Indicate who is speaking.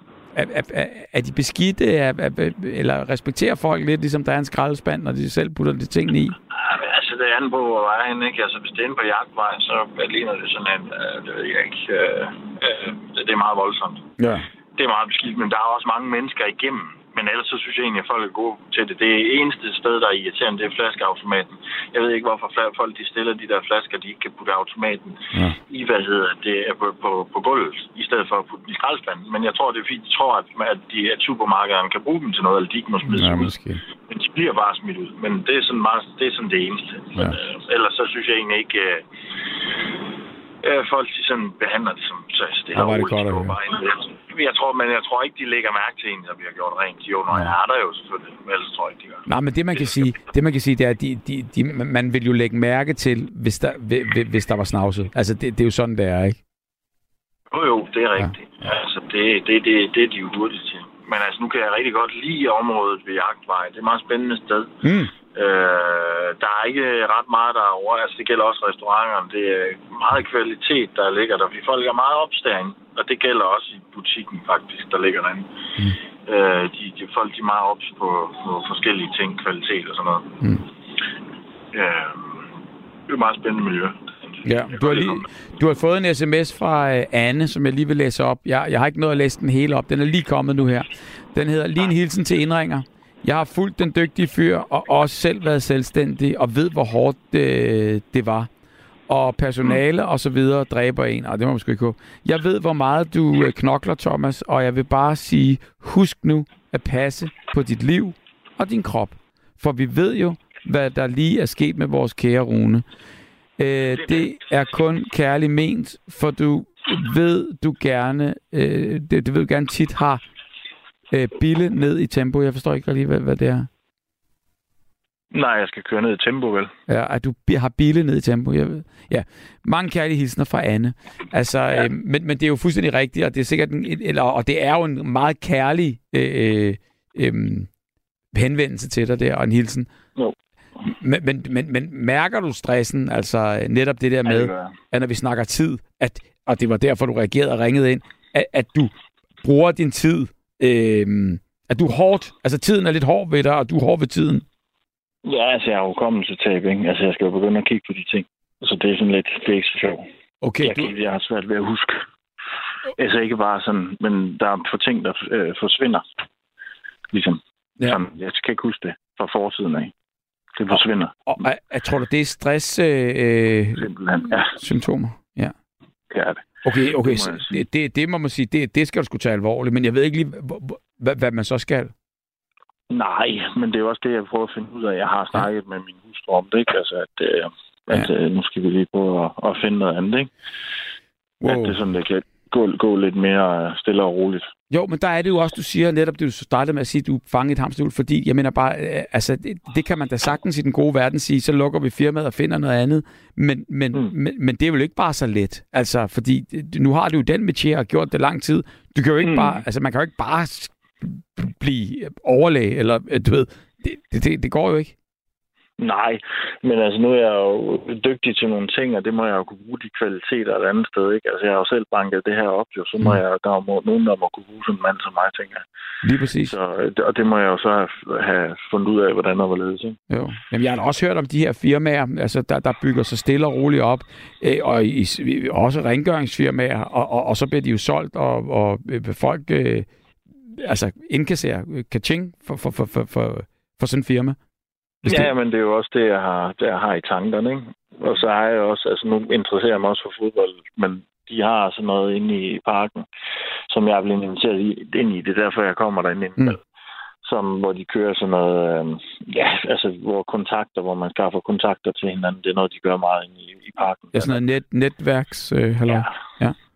Speaker 1: er, er, er, er de beskidte, er, er, eller respekterer folk lidt, ligesom der er en skraldespand, når de selv putter de ting i?
Speaker 2: Altså, det er an på, hvor jeg er henne, ikke? Altså, hvis det er inde på jagtvej, så ligner det sådan en, øh, det ved jeg ikke, øh, øh, det, det er meget voldsomt.
Speaker 1: Ja.
Speaker 2: Det er meget beskidt, men der er også mange mennesker igennem. Men ellers så synes jeg egentlig, at folk er gode til det. Det eneste sted, der er irriterende, det er flaskeautomaten. Jeg ved ikke, hvorfor folk de stiller de der flasker, de ikke kan putte automaten
Speaker 1: Ja.
Speaker 2: i, hvad hedder det, på, på, på gulvet, i stedet for at putte den i skraldespanden. Men jeg tror, det er fordi, de tror, at, at, de, at supermarkederne kan bruge dem til noget, eller de ikke må smide
Speaker 1: Ja,
Speaker 2: dem ud.
Speaker 1: måske.
Speaker 2: Men de bliver bare smidt ud. Men det er sådan, meget, det, er sådan det eneste. Men,
Speaker 1: Ja.
Speaker 2: øh, ellers så synes jeg egentlig ikke... Øh, øh, folk de sådan behandler det som så det
Speaker 1: er det
Speaker 2: roligt,
Speaker 1: godt at
Speaker 2: de går
Speaker 1: høre.
Speaker 2: bare. Jeg, tror, men jeg tror ikke, de lægger mærke til en, der bliver gjort rent. Jo, når jeg er der jo selvfølgelig. Men ellers tror jeg ikke, de gør.
Speaker 1: Nej, men det man kan sige, det man kan sige, det er, at de, de, de, man vil jo lægge mærke til, hvis der, hvis- hvis der var snavset. Altså, det, det er jo sådan, det er, ikke?
Speaker 2: Jo, jo, det er rigtigt. Ja. Altså, det, det, det, det er de jo hurtigt til. Men altså, nu kan jeg rigtig godt lide området ved Jagtvej. Det er et meget spændende sted.
Speaker 1: Mm.
Speaker 2: Øh, der er ikke ret meget derovre. Altså, det gælder også restauranterne. Det er meget kvalitet, der ligger der. Fordi folk er meget opstæring. Og det gælder også i butikken, faktisk, der ligger derinde.
Speaker 1: Mm.
Speaker 2: Øh, de, de, folk de er meget ops på, på forskellige ting, kvalitet og sådan noget.
Speaker 1: Mm.
Speaker 2: Øh, det er et meget spændende miljø.
Speaker 1: Ja, du har, lige, du har fået en sms fra øh, Anne, som jeg lige vil læse op. Jeg, jeg har ikke nået at læse den hele op. Den er lige kommet nu her. Den hedder Lige en hilsen til indringer. Jeg har fulgt den dygtige fyr og også selv været selvstændig og ved, hvor hårdt det, det var. Og personale og så videre dræber en, og det må man sgu ikke håbe. Jeg ved, hvor meget du øh, knokler, Thomas, og jeg vil bare sige, husk nu at passe på dit liv og din krop. For vi ved jo, hvad der lige er sket med vores kære Rune. Øh, det er kun kærligt ment, for du ved, du gerne, øh, det, du ved du gerne tit har øh, bille ned i tempo. Jeg forstår ikke lige, hvad, det er.
Speaker 2: Nej, jeg skal køre ned i tempo, vel?
Speaker 1: Ja, at du har bille ned i tempo. Jeg ved. Ja, mange kærlige hilsner fra Anne. Altså, ja. øh, men, men det er jo fuldstændig rigtigt, og det er sikkert en, eller, og det er jo en meget kærlig øh, øh, henvendelse til dig der, og en hilsen.
Speaker 2: Jo.
Speaker 1: Men, men, men, men mærker du stressen, altså netop det der
Speaker 2: Ja,
Speaker 1: med,
Speaker 2: det gør jeg.
Speaker 1: at når vi snakker tid, at og det var derfor, du reagerede og ringede ind, at, at du bruger din tid, øh, at du er hårdt, altså tiden er lidt hård ved dig, og du er hård ved tiden.
Speaker 3: Ja, altså jeg har hukommelsestab, ikke? Altså jeg skal jo begynde at kigge på de ting. Så det er sådan lidt, det er ikke så sjovt.
Speaker 1: Okay,
Speaker 3: Jeg,
Speaker 1: du,
Speaker 3: kan, jeg har svært ved at huske. Altså ikke bare sådan, men der er for ting, der øh, forsvinder. Ligesom.
Speaker 1: Ja.
Speaker 3: Sådan, jeg kan ikke huske det fra forsiden af. Det forsvinder
Speaker 1: og, jeg, jeg tror du, det er stress øh, øh,
Speaker 3: simpelthen. Ja,
Speaker 1: symptomer? Ja.
Speaker 3: det er det.
Speaker 1: Okay, okay,
Speaker 3: må
Speaker 1: så det, det, det må man sige, det, det skal du skulle tage alvorligt, men jeg ved ikke lige, hvad, hvad man så skal.
Speaker 3: Nej, men det er også det, jeg prøver at finde ud af. Jeg har snakket med min hustru om det, ikke? Altså, at, øh, at øh, nu skal vi lige prøve at, at finde noget andet, ikke? Wow. At det sådan, det kan gå, gå lidt mere øh, stille og roligt.
Speaker 1: Jo, men der er det jo også, du siger netop, det du startede med at sige, at du fangede et hamsterhjul, fordi jeg mener bare, øh, altså det, det kan man da sagtens i den gode verden sige, så lukker vi firmaet og finder noget andet, men, men, mm. Men, men det er vel ikke bare så let, altså fordi det- nu har du jo den metier og gjort det lang tid, du kan jo ikke mm. Bare, altså man kan jo ikke bare blive overlæge, eller øh, du ved, det, det, det går jo ikke.
Speaker 3: Nej, men altså nu er jeg jo dygtig til nogle ting, og det må jeg jo kunne bruge de kvaliteter et andet sted, ikke? Altså jeg har jo selv banket det her op, jo, så må
Speaker 1: Mm.
Speaker 3: jeg, der er nogen, der må kunne bruge sådan en mand som mig, tænker jeg.
Speaker 1: Lige præcis.
Speaker 3: Så, øh, og det må jeg jo så have, have fundet ud af, hvordan og hvorledes, ikke?
Speaker 1: Jo. Jamen, jeg har også hørt om de her firmaer, altså, der, der bygger sig stille og roligt op, øh, og i, også rengøringsfirmaer, og, og, og så bliver de jo solgt, og, og øh, folk øh, altså indkasserer kaching for, for, for, for, for, for sådan en firma. Hvis
Speaker 3: Ja,
Speaker 1: det,
Speaker 3: men det er jo også det, jeg har, det, jeg har i tankerne, ikke? Og så har jeg også, altså nu interesserer jeg mig også for fodbold, men de har sådan noget inde i parken, som jeg er blevet inviteret i, ind i. Det er derfor, jeg kommer derinde ind.
Speaker 1: Mm.
Speaker 3: Som, hvor de kører sådan noget, øh, ja, altså hvor kontakter, hvor man skaffer kontakter til hinanden. Det er noget, de gør meget inde i, i parken.
Speaker 1: ja, sådan noget net, netværks... Øh, halløj.
Speaker 3: Ja.
Speaker 1: Ja.